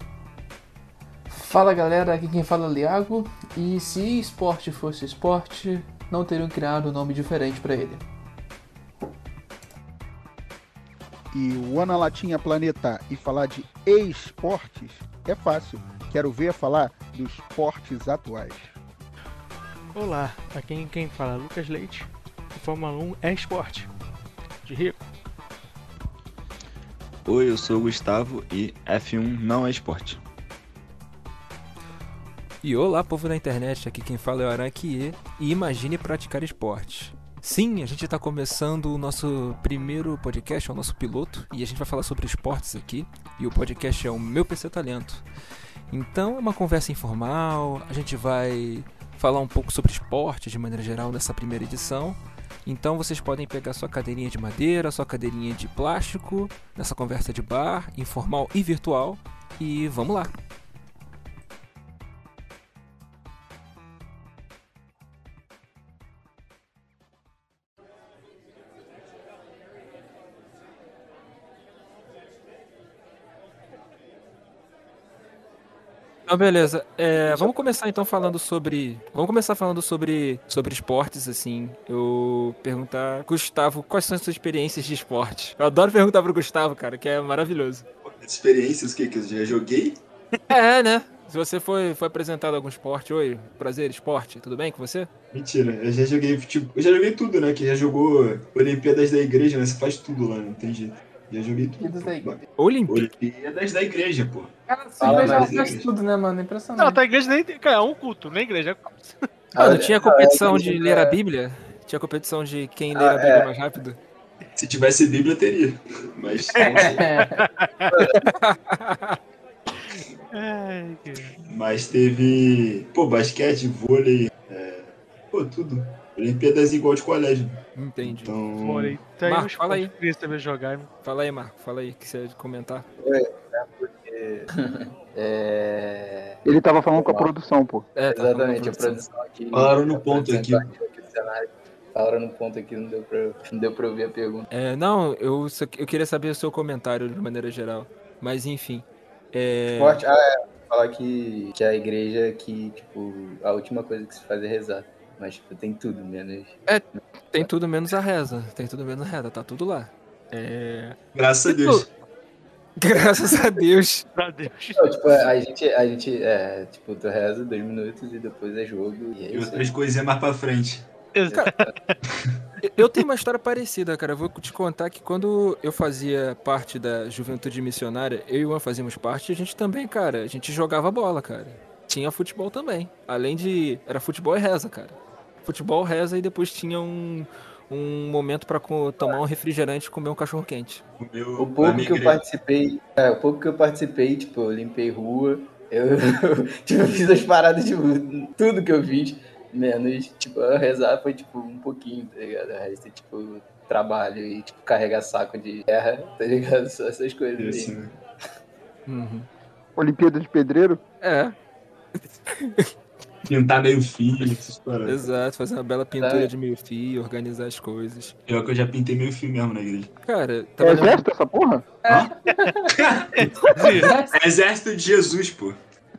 Fala galera, aqui quem fala é o Liago e se esporte fosse esporte, não teriam criado um nome diferente para ele. E o Ana Latinha Planeta e falar de esportes é fácil. Quero ver falar dos esportes atuais. Olá, aqui quem, quem fala é Lucas Leite, o Fórmula 1 é esporte. De rico. Oi, eu sou o Gustavo e F1 não é esporte. E olá, povo da internet, aqui quem fala é o Araquiê e imagine praticar esporte. Sim, a gente está começando o nosso primeiro podcast, é o nosso piloto, e a gente vai falar sobre esportes aqui. E o podcast é o Meu PC Talento. Então é uma conversa informal, a gente vai falar um pouco sobre esporte de maneira geral nessa primeira edição. Então vocês podem pegar sua cadeirinha de madeira, sua cadeirinha de plástico, nessa conversa de bar, informal e virtual, e vamos lá! Então, beleza. É, vamos começar então falando sobre. Vamos começar falando sobre, sobre esportes, assim. Eu perguntar, Gustavo, quais são as suas experiências de esporte? Eu adoro perguntar pro Gustavo, cara, que é maravilhoso. Experiências que, que eu já joguei? É, né? Se você foi, foi apresentado a algum esporte, oi, prazer, esporte, tudo bem com você? Mentira, eu já joguei futebol. Eu já joguei tudo, né? Que já jogou Olimpíadas da Igreja, né? Você faz tudo lá, não tem jeito. Já joguei tudo. Olimpíada. Olimpíadas da igreja, pô. Cara, Fala, igreja mas faz igreja. tudo, né, mano? Não, Impressionante. tá a igreja nem. Cara, é um culto, nem igreja, é culto. Mano, Olha, tinha competição ah, de é- ler a Bíblia? Tinha competição de quem ler a Bíblia é. mais rápido? Se tivesse Bíblia, teria. Mas. É, É, Ai, cara. Mas teve. Pô, basquete, vôlei. é, Pô, tudo. Olimpíadas igual de colégio. Entendi. Então. Morei. Tá Tem Marco, uns fala aí. pontos que eu queria saber jogar. Fala aí, Marco, fala aí, que você ia comentar. É, Ele tava falando com a produção, pô. É, tá exatamente, falando a sobre- produção aqui. tá Falaram no ponto aqui. aquele cenário. Falaram no ponto aqui, não deu pra, eu- não deu pra eu ouvir a pergunta. É, não, eu, só- eu queria saber o seu comentário de maneira geral. Mas enfim. É, Esporte, ah, é, falar que, que a igreja que, tipo, a última coisa que se faz é rezar. Mas, tipo, tem tudo, menos. tem tudo menos a reza. Tem tudo menos a reza, tá tudo lá. É, Graças a E tu? Deus. Graças a Deus. Pra Deus. Não, tipo, é- a gente, a gente, é, tipo, tu reza dois minutos e depois é jogo e é E isso. outras coisinhas mais pra frente. Eu tenho uma história parecida, cara. Eu vou te contar que quando eu fazia parte da juventude missionária, eu e o Juan fazíamos parte, e a gente também, cara, a gente jogava bola, cara. Tinha futebol também. Além de. Era futebol e reza, cara. Futebol, reza e depois tinha um, um momento pra co- tomar um refrigerante e comer um cachorro quente. O meu. O pouco que eu igreja, participei, é, o pouco que eu participei, tipo, eu limpei rua, eu tipo, fiz as paradas, tipo, tudo que eu fiz, menos, tipo, eu rezar foi, tipo, um pouquinho, tá ligado? O resto é, tipo, trabalho e, tipo, carregar saco de terra, tá ligado? Só essas coisas assim, mesmo. né? Uhum. Olimpíada de Pedreiro? É, Pintar meio filho, essas paradas. exato. Fazer uma bela pintura Sabe? de meio fio, organizar as coisas. Pior que eu já pintei meio filho mesmo na igreja. Cara, Tá tava É lembrando- exército essa porra? Exército de Jesus, pô.